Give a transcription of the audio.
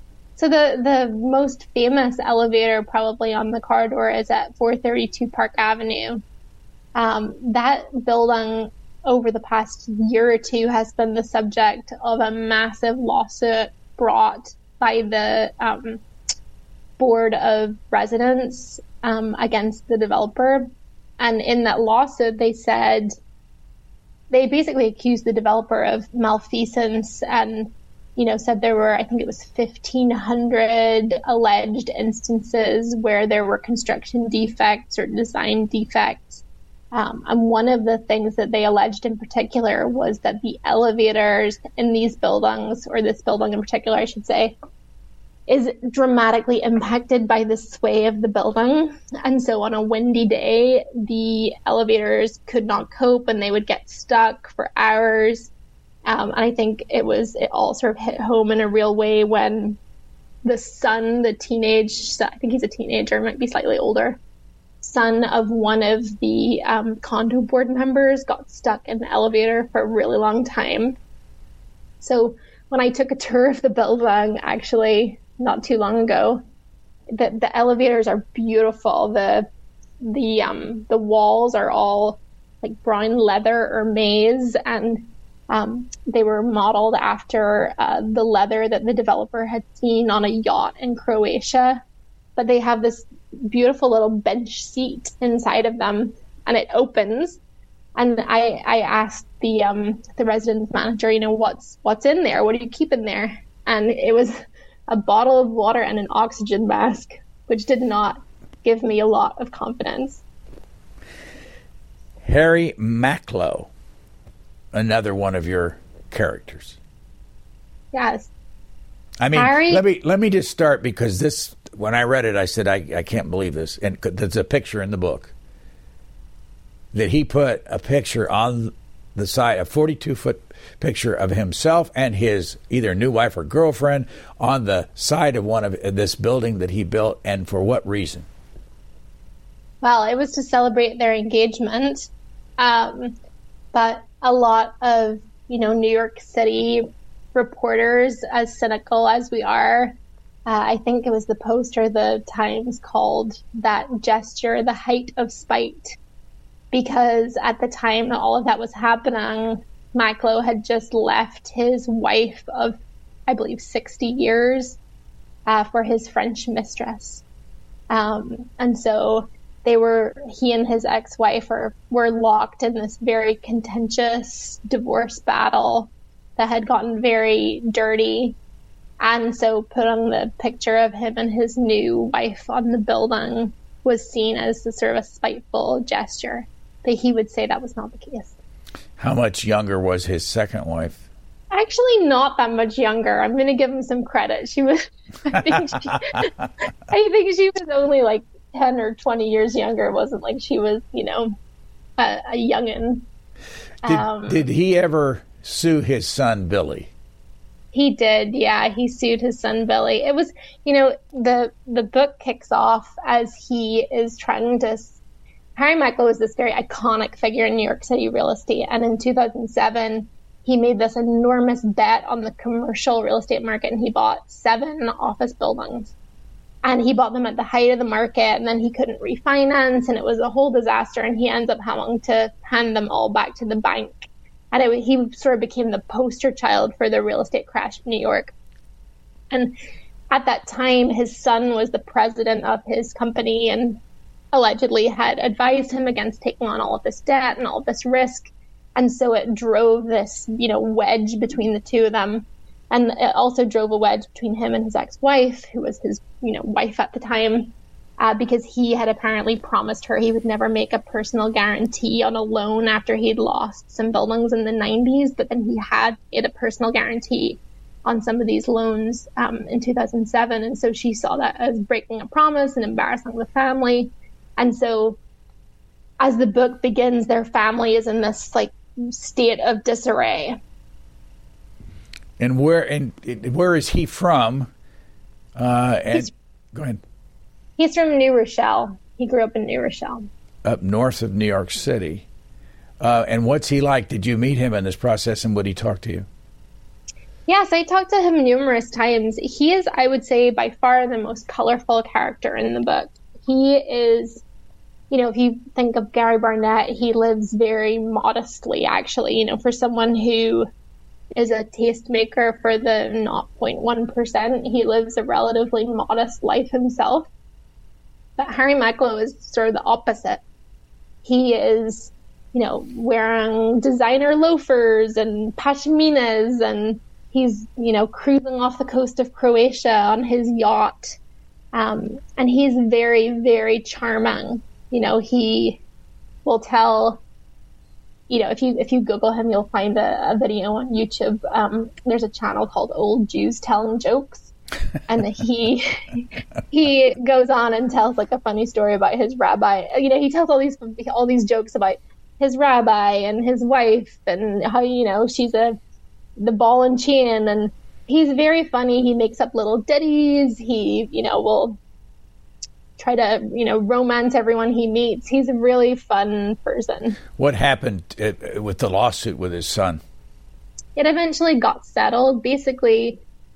So the the most famous elevator probably on the corridor is at 432 Park Avenue. Um, that building over the past year or two has been the subject of a massive lawsuit brought by the um, board of residents um, against the developer. And in that lawsuit, they said they basically accused the developer of malfeasance and you know said there were i think it was 1500 alleged instances where there were construction defects or design defects. Um, and one of the things that they alleged in particular was that the elevators in these buildings or this building in particular i should say is dramatically impacted by the sway of the building. And so on a windy day, the elevators could not cope and they would get stuck for hours. Um, and I think it was, it all sort of hit home in a real way when the son, the teenage, I think he's a teenager, might be slightly older, son of one of the um, condo board members got stuck in the elevator for a really long time. So when I took a tour of the building, actually, not too long ago. The the elevators are beautiful. The the um the walls are all like brown leather or maize and um, they were modeled after uh, the leather that the developer had seen on a yacht in Croatia. But they have this beautiful little bench seat inside of them, and it opens. And I, I asked the um, the residence manager, you know, what's what's in there? What do you keep in there? And it was a bottle of water and an oxygen mask, which did not give me a lot of confidence. Harry Macklowe, another one of your characters. Yes. I mean, Harry... let me let me just start because this when I read it, I said I, I can't believe this, and there's a picture in the book that he put a picture on the side, a 42 foot picture of himself and his either new wife or girlfriend on the side of one of this building that he built, and for what reason? Well, it was to celebrate their engagement, um, but a lot of you know New York City reporters, as cynical as we are, uh, I think it was the Post or the Times called that gesture the height of spite because at the time all of that was happening, Macklowe had just left his wife of, I believe, 60 years uh, for his French mistress. Um, and so they were, he and his ex wife were locked in this very contentious divorce battle that had gotten very dirty. And so putting the picture of him and his new wife on the building was seen as a sort of a spiteful gesture. But he would say that was not the case. How much younger was his second wife? Actually, not that much younger. I'm going to give him some credit. She was, I think she, I think she was only like 10 or 20 years younger. It wasn't like she was, you know, a, a youngin. Did, um, did he ever sue his son, Billy? He did, yeah. He sued his son Billy. It was, you know, the the book kicks off as he is trying to. Harry Macklowe was this very iconic figure in New York City real estate, and in 2007, he made this enormous bet on the commercial real estate market, and he bought seven office buildings, and he bought them at the height of the market, and then he couldn't refinance, and it was a whole disaster, and he ends up having to hand them all back to the bank and it, he sort of became the poster child for the real estate crash in New York. And at that time, his son was the president of his company and allegedly had advised him against taking on all of this debt and all of this risk. And so it drove this, you know, wedge between the two of them. And it also drove a wedge between him and his ex-wife, who was his, you know, wife at the time uh, because he had apparently promised her he would never make a personal guarantee on a loan after he'd lost some buildings in the 90s, but then he had made a personal guarantee on some of these loans um, in 2007. And so she saw that as breaking a promise and embarrassing the family. And so as the book begins, their family is in this like state of disarray. And where and where is he from? Uh, and go ahead. He's from New Rochelle. He grew up in New Rochelle. Up north of New York City. Uh, and what's he like? Did you meet him in this process and would he talk to you? Yes, I talked to him numerous times. He is, I would say, by far the most colorful character in the book. He is, you know, if you think of Gary Barnett, he lives very modestly, actually. You know, for someone who is a tastemaker for the 0.1%, he lives a relatively modest life himself. But Harry Macklowe is sort of the opposite. He is, you know, wearing designer loafers and pashminas and he's, you know, cruising off the coast of Croatia on his yacht. Um, and he's very, very charming. You know, he will tell you know, if you if you Google him, you'll find a, a video on YouTube. Um, there's a channel called Old Jews Telling Jokes, and he he goes on and tells like a funny story about his rabbi. You know, he tells all these all these jokes about his rabbi and his wife and how you know she's a the ball and chain and he's very funny. He makes up little ditties. He you know will try to you know romance everyone he meets. He's a really fun person. What happened uh, with the lawsuit with his son? It eventually got settled. Basically,